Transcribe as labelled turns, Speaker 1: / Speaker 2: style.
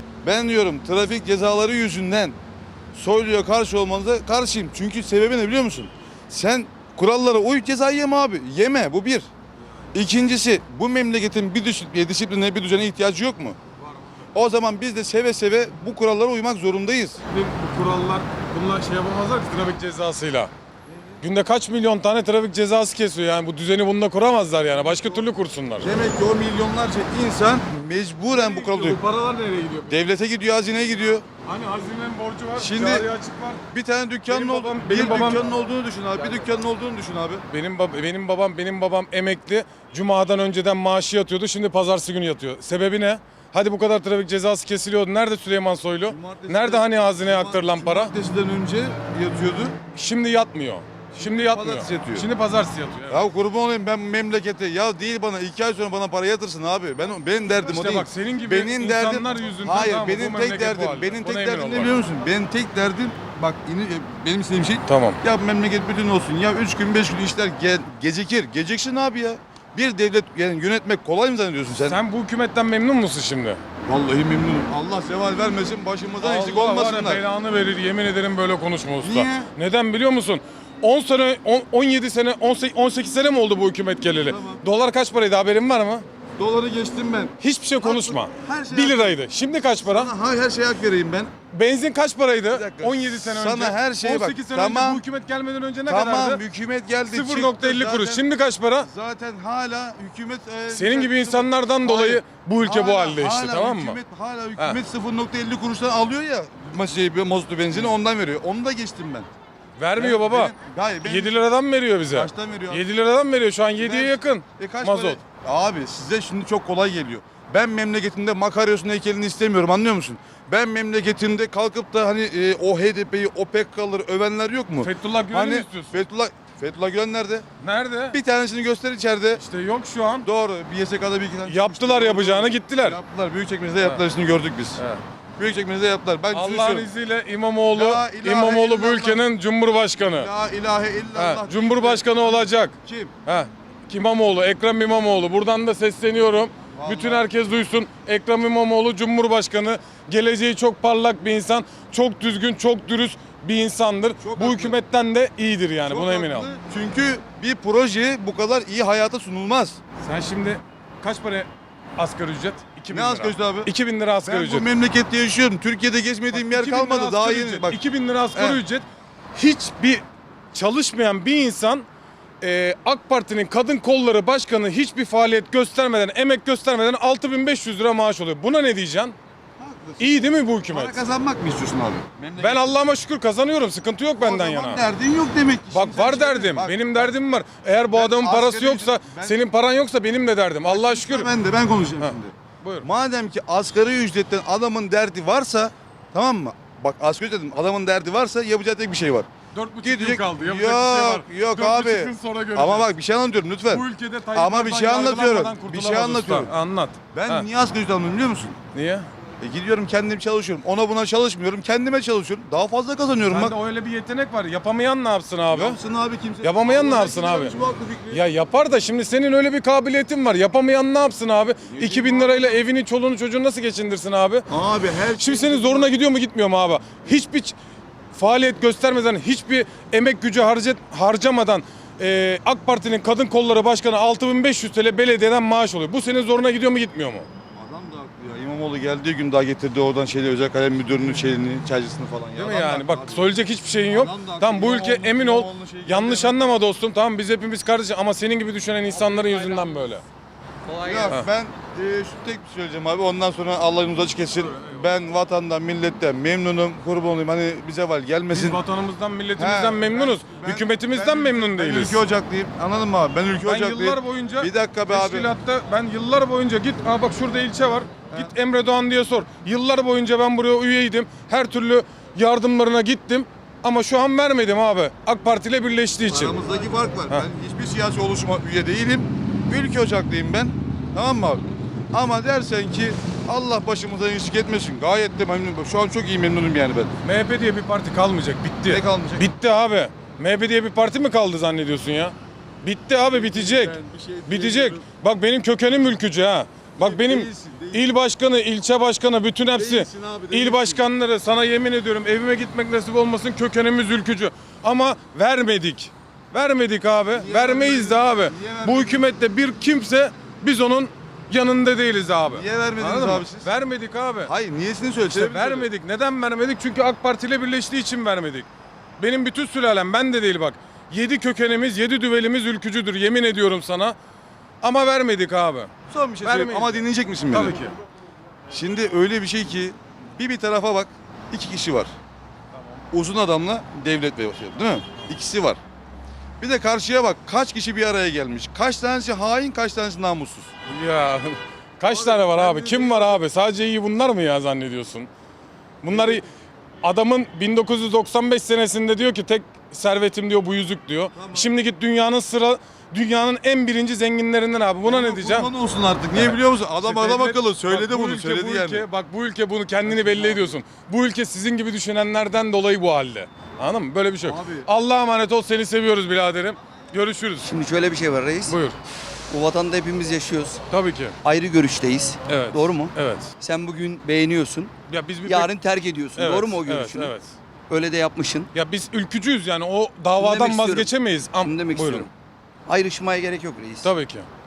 Speaker 1: Ben diyorum trafik cezaları yüzünden Soylu'ya karşı olmanıza karşıyım. Çünkü sebebi ne biliyor musun? Sen kurallara uy ceza yeme abi. Yeme bu bir. İkincisi bu memleketin bir düş- bir disipline bir düzene ihtiyacı yok mu? O zaman biz de seve seve bu kurallara uymak zorundayız.
Speaker 2: Bu kurallar bunlar şey yapamazlar ki trafik cezasıyla. Günde kaç milyon tane trafik cezası kesiyor yani bu düzeni bununla kuramazlar yani başka türlü kursunlar.
Speaker 1: Demek ki o milyonlarca insan mecburen bu kuralı
Speaker 2: paralar nereye gidiyor?
Speaker 1: Devlete gidiyor, hazineye gidiyor.
Speaker 2: Hani hazinenin borcu var,
Speaker 1: Şimdi-
Speaker 2: cari açık var.
Speaker 1: Bir tane dükkanın
Speaker 2: Benim babam-
Speaker 1: bir
Speaker 2: benim babam-
Speaker 1: dükkanın olduğunu düşün abi. Bir dükkanın olduğunu düşün abi.
Speaker 2: Benim bab- benim babam benim babam emekli. Cumadan önceden maaşı yatıyordu. Şimdi pazartesi günü yatıyor. Sebebi ne? Hadi bu kadar trafik cezası kesiliyordu. Nerede Süleyman Soylu?
Speaker 1: Cumartesi-
Speaker 2: Nerede hani hazineye aktarılan para?
Speaker 1: Cumartesiden önce yatıyordu.
Speaker 2: Şimdi yatmıyor. Şimdi yatmıyor.
Speaker 1: Pazartesi yatıyor.
Speaker 2: Şimdi pazartesi yatıyor. evet.
Speaker 1: Ya kurban olayım ben memlekete ya değil bana iki ay sonra bana para yatırsın abi. Ben benim derdim o
Speaker 2: İşte
Speaker 1: değil.
Speaker 2: bak senin gibi
Speaker 1: benim derdim
Speaker 2: insanlar yüzünden
Speaker 1: Hayır
Speaker 2: tamam, bu
Speaker 1: benim
Speaker 2: memleket
Speaker 1: tek
Speaker 2: bu
Speaker 1: derdim
Speaker 2: halde.
Speaker 1: benim tek
Speaker 2: emin
Speaker 1: derdim
Speaker 2: ol
Speaker 1: ne
Speaker 2: bak.
Speaker 1: biliyor musun? Benim tek derdim bak ini- benim istediğim şey
Speaker 2: Tamam.
Speaker 1: ya memleket bütün olsun ya üç gün beş gün işler ge- gecikir. Geciksin abi ya. Bir devlet yani yönetmek kolay mı zannediyorsun sen?
Speaker 2: Sen bu hükümetten memnun musun şimdi?
Speaker 1: Vallahi memnunum. Allah seval vermesin başımızdan eksik
Speaker 2: Allah var ya
Speaker 1: olmasınlar.
Speaker 2: belanı verir yemin ederim böyle konuşma usta.
Speaker 1: Niye?
Speaker 2: Neden biliyor musun? 10 sene, on- 17 sene, 18 18 sene mi oldu bu hükümet geleli? Dolar kaç paraydı haberin var mı?
Speaker 1: Doları geçtim ben.
Speaker 2: Hiçbir şey konuşma.
Speaker 1: Her şey
Speaker 2: 1 liraydı. Şimdi kaç para?
Speaker 1: Sana her şeye hak vereyim ben.
Speaker 2: Benzin kaç paraydı?
Speaker 1: Bir dakika.
Speaker 2: 17 sene
Speaker 1: Sana
Speaker 2: önce.
Speaker 1: her şeye bak.
Speaker 2: 18 sene önce
Speaker 1: Tamam.
Speaker 2: bu hükümet gelmeden önce ne
Speaker 1: tamam
Speaker 2: kadardı?
Speaker 1: hükümet geldi.
Speaker 2: 0.50
Speaker 1: çıktı
Speaker 2: kuruş.
Speaker 1: zaten.
Speaker 2: Şimdi kaç para?
Speaker 1: Zaten hala hükümet... e,
Speaker 2: Senin gibi insanlardan dolayı bu ülke bu
Speaker 1: Hala-
Speaker 2: halde işte
Speaker 1: hala
Speaker 2: tamam mı?
Speaker 1: hükümet, Hala hükümet 0.50 kuruştan alıyor ya şey, mazotu benzini ondan veriyor. Onu da geçtim ben.
Speaker 2: Vermiyor baba.
Speaker 1: benim- hayır, benim-
Speaker 2: 7 liradan veriyor bize.
Speaker 1: Kaçtan veriyor?
Speaker 2: 7 liradan veriyor şu an 7'ye
Speaker 1: Ben-
Speaker 2: yakın.
Speaker 1: E kaç
Speaker 2: mazot.
Speaker 1: para- Abi size şimdi çok kolay geliyor. Ben memleketimde Makaryos'un heykelini istemiyorum anlıyor musun? Ben memleketimde kalkıp da hani e, o HDP'yi, o PKK'ları övenler yok mu?
Speaker 2: Fethullah Gülen'i
Speaker 1: hani
Speaker 2: mi istiyorsun?
Speaker 1: Fethullah, Fethullah Gülen nerede?
Speaker 2: Nerede?
Speaker 1: Bir tanesini göster içeride.
Speaker 2: İşte yok şu an.
Speaker 1: Doğru. Bir YSK'da bir iki tane
Speaker 2: Yaptılar yapacağını gittiler.
Speaker 1: Yaptılar. Büyükçekmece'de yaptılar. Şimdi gördük biz.
Speaker 2: Evet.
Speaker 1: Büyükçekmece'de yaptılar. Ben
Speaker 2: Allah'ın izniyle İmamoğlu,
Speaker 1: La
Speaker 2: İmamoğlu bu ülkenin cumhurbaşkanı.
Speaker 1: La ilahe illallah.
Speaker 2: Ha, Cumhurbaşkanı olacak.
Speaker 1: Kim?
Speaker 2: Ha. İmamoğlu, Ekrem İmamoğlu. Buradan da sesleniyorum.
Speaker 1: Vallahi.
Speaker 2: Bütün herkes duysun. Ekrem İmamoğlu Cumhurbaşkanı. Geleceği çok parlak bir insan. Çok düzgün, çok dürüst bir insandır.
Speaker 1: Çok
Speaker 2: bu
Speaker 1: haklı.
Speaker 2: hükümetten de iyidir yani.
Speaker 1: Çok
Speaker 2: Buna emin ol.
Speaker 1: Çünkü bir proje bu kadar iyi hayata sunulmaz.
Speaker 2: Sen şimdi kaç para asgari ücret? 2000
Speaker 1: Ne
Speaker 2: lira.
Speaker 1: asgari ücret abi?
Speaker 2: 2000 lira asgari
Speaker 1: Ben
Speaker 2: ücret.
Speaker 1: bu memlekette yaşıyorum. Türkiye'de gezmediğim
Speaker 2: Bak,
Speaker 1: yer
Speaker 2: 2000 lira
Speaker 1: kalmadı. Daha yeni.
Speaker 2: ücret.
Speaker 1: Bak
Speaker 2: 2000 lira asgari
Speaker 1: Evet.
Speaker 2: ücret. Hiçbir çalışmayan bir insan e, AK Parti'nin kadın kolları başkanı hiçbir faaliyet göstermeden, emek göstermeden 6500 lira maaş oluyor. Buna ne diyeceksin?
Speaker 1: Haklısın.
Speaker 2: İyi değil mi bu hükümet?
Speaker 1: Para kazanmak mı istiyorsun abi? Memleket-
Speaker 2: Ben Allah'ıma şükür kazanıyorum. Sıkıntı yok benden yana.
Speaker 1: derdin yok demek ki.
Speaker 2: Bak var derdim.
Speaker 1: Bak,
Speaker 2: benim derdim var. Eğer bu
Speaker 1: Ben
Speaker 2: adamın parası yoksa,
Speaker 1: ben-
Speaker 2: senin paran yoksa benim de derdim. Allah'a şükür.
Speaker 1: Ben de ben konuşacağım
Speaker 2: Ha.
Speaker 1: şimdi.
Speaker 2: Buyur.
Speaker 1: Madem ki asgari ücretten adamın derdi varsa tamam mı? Bak asgari ücretten adamın derdi varsa yapacağı tek bir şey var.
Speaker 2: 4,5
Speaker 1: Gidecek.
Speaker 2: yıl kaldı.
Speaker 1: Yok
Speaker 2: Yapacak bir şey var.
Speaker 1: yok
Speaker 2: 4,5
Speaker 1: abi.
Speaker 2: yıl sonra göreceğiz.
Speaker 1: Ama bak bir şey anlatıyorum lütfen.
Speaker 2: bu ülkede Tayyip
Speaker 1: Ama bir şey anlatıyorum. Bir şey
Speaker 2: kurtulamaz usta.
Speaker 1: anlatıyorum.
Speaker 2: Anlat.
Speaker 1: Ben
Speaker 2: Ha.
Speaker 1: niye asgari ücret almıyorum biliyor musun?
Speaker 2: Niye?
Speaker 1: E gidiyorum kendim çalışıyorum. Ona buna çalışmıyorum. Kendime çalışıyorum. Daha fazla kazanıyorum bak.
Speaker 2: Öyle bir yetenek var. Yapamayan ne yapsın abi?
Speaker 1: Yapsın abi kimse.
Speaker 2: Yapamayan ne yapsın abi? Ya yapar da şimdi senin öyle bir kabiliyetin var. Yapamayan ne yapsın abi? 2000 lirayla evini, çoluğunu, çocuğunu nasıl geçindirsin abi?
Speaker 1: Abi her
Speaker 2: Şimdi senin zoruna gidiyor mu gitmiyor mu abi? Hiçbir faaliyet göstermeden, hiçbir emek gücü harcet, harcamadan e, AK Parti'nin kadın kolları başkanı 6500 TL belediyeden maaş alıyor. Bu senin zoruna gidiyor mu gitmiyor mu?
Speaker 1: Adam da haklı ya. İmamoğlu geldiği gün daha getirdi oradan şeyleri özel kalem müdürünün şeyini, çaycısını falan. Ya
Speaker 2: Değil mi
Speaker 1: adam
Speaker 2: yani? Bak
Speaker 1: abi.
Speaker 2: söyleyecek hiçbir şeyin yok.
Speaker 1: Adam da haklı.
Speaker 2: Tamam bu ülke
Speaker 1: İmamoğlu'nun-
Speaker 2: emin ol.
Speaker 1: İmamoğlu'nun şeyi
Speaker 2: Yanlış
Speaker 1: geldi.
Speaker 2: anlama dostum. Tamam biz hepimiz kardeşim ama senin gibi düşünen insanların yüzünden böyle.
Speaker 1: Ya ben e, şu tek bir şey söyleyeceğim abi. Ondan sonra Allah yolumuzu açık etsin. Ben vatandan, milletten memnunum. Kurban olayım. Hani bize var gelmesin.
Speaker 2: Biz vatanımızdan, milletimizden
Speaker 1: He,
Speaker 2: memnunuz.
Speaker 1: ben-
Speaker 2: Hükümetimizden
Speaker 1: ben-
Speaker 2: memnun
Speaker 1: Ben
Speaker 2: değiliz.
Speaker 1: ülke ocaklıyım. Anladın mı abi? Ben ülke
Speaker 2: Ben
Speaker 1: ocaklıyım.
Speaker 2: yıllar boyunca
Speaker 1: Bir dakika be abi.
Speaker 2: teşkilatta ben yıllar boyunca git aa bak şurada ilçe var. Git Emre Doğan diye sor. Yıllar boyunca ben buraya üyeydim. Her türlü yardımlarına gittim. Ama şu an vermedim abi. AK Parti ile birleştiği için.
Speaker 1: Aramızdaki fark var. Ben hiçbir siyasi oluşuma üye değilim. Ülke ocaklıyım ben. Tamam mı abi? Ama dersen ki Allah başımıza eksik etmesin. Gayet de memnunum. Şu an çok iyi memnunum yani ben.
Speaker 2: MHP diye bir parti kalmayacak. Bitti.
Speaker 1: Ne kalmayacak?
Speaker 2: Bitti abi. MHP diye bir parti mi kaldı zannediyorsun ya? Bitti abi bitecek.
Speaker 1: Şey
Speaker 2: bitecek.
Speaker 1: diyemiyorum.
Speaker 2: Bak benim kökenim ülkücü ha. Bak benim
Speaker 1: Değilsin, değilsin.
Speaker 2: il başkanı, ilçe başkanı bütün hepsi
Speaker 1: Değilsin abi,
Speaker 2: il
Speaker 1: değilsin.
Speaker 2: başkanları sana yemin ediyorum evime gitmek nasip olmasın kökenimiz ülkücü. Ama vermedik. Vermedik abi. Vermeyiz de abi. Bu hükümette bir kimse biz onun yanında değiliz abi.
Speaker 1: Niye vermediniz
Speaker 2: Anladın mı?
Speaker 1: abi siz?
Speaker 2: Vermedik abi.
Speaker 1: Hayır niyesini söyle.
Speaker 2: İşte
Speaker 1: sebebini söyle.
Speaker 2: vermedik. Neden vermedik? Çünkü AK Parti ile birleştiği için vermedik. Benim bütün sülalem ben de değil bak. Yedi kökenimiz, yedi düvelimiz ülkücüdür yemin ediyorum sana. Ama vermedik abi.
Speaker 1: Son bir şey söyleyeyim ama dinleyecek misin beni?
Speaker 2: Tabii ki.
Speaker 1: Şimdi öyle bir şey ki bir bir tarafa bak iki kişi var. Uzun adamla devlet bey değil mi? İkisi var. Bir de karşıya bak kaç kişi bir araya gelmiş. Kaç tanesi hain kaç tanesi namussuz.
Speaker 2: Ya kaç tane var abi? Kim var abi? Sadece iyi bunlar mı ya zannediyorsun? Bunları adamın 1995 senesinde diyor ki tek servetim diyor bu yüzük diyor. Şimdi git dünyanın sıra dünyanın en birinci zenginlerinden abi. Buna ne diyeceğim?
Speaker 1: Kurban olsun artık. Niye biliyor musun? Adam
Speaker 2: İşte
Speaker 1: adam
Speaker 2: devlet-
Speaker 1: akıllı söyledi
Speaker 2: bak bu
Speaker 1: bunu
Speaker 2: ülke,
Speaker 1: söyledi
Speaker 2: bu
Speaker 1: yani.
Speaker 2: ülke, bak bu ülke bunu kendini belli ediyorsun. Bu ülke sizin gibi düşünenlerden dolayı bu halde. Anladın mı? Böyle bir şey yok.
Speaker 1: Abi-
Speaker 2: Allah'a emanet ol seni seviyoruz biraderim. Görüşürüz.
Speaker 3: Şimdi şöyle bir şey var reis.
Speaker 2: Buyur.
Speaker 3: Bu vatanda hepimiz yaşıyoruz.
Speaker 2: Tabii ki.
Speaker 3: Ayrı görüşteyiz.
Speaker 2: Evet.
Speaker 3: Doğru mu?
Speaker 2: Evet.
Speaker 3: Sen bugün beğeniyorsun.
Speaker 2: Ya biz bir
Speaker 3: Yarın terk ediyorsun.
Speaker 2: Evet,
Speaker 3: Doğru mu o
Speaker 2: evet,
Speaker 3: görüşünü?
Speaker 2: Evet.
Speaker 3: Öyle de yapmışsın.
Speaker 2: Ya biz ülkücüyüz yani o davadan
Speaker 3: demek
Speaker 2: vazgeçemeyiz. Am-
Speaker 3: Şunu demek
Speaker 2: Buyurun.
Speaker 3: istiyorum. Ayrışmaya gerek yok reis.
Speaker 2: Tabii ki.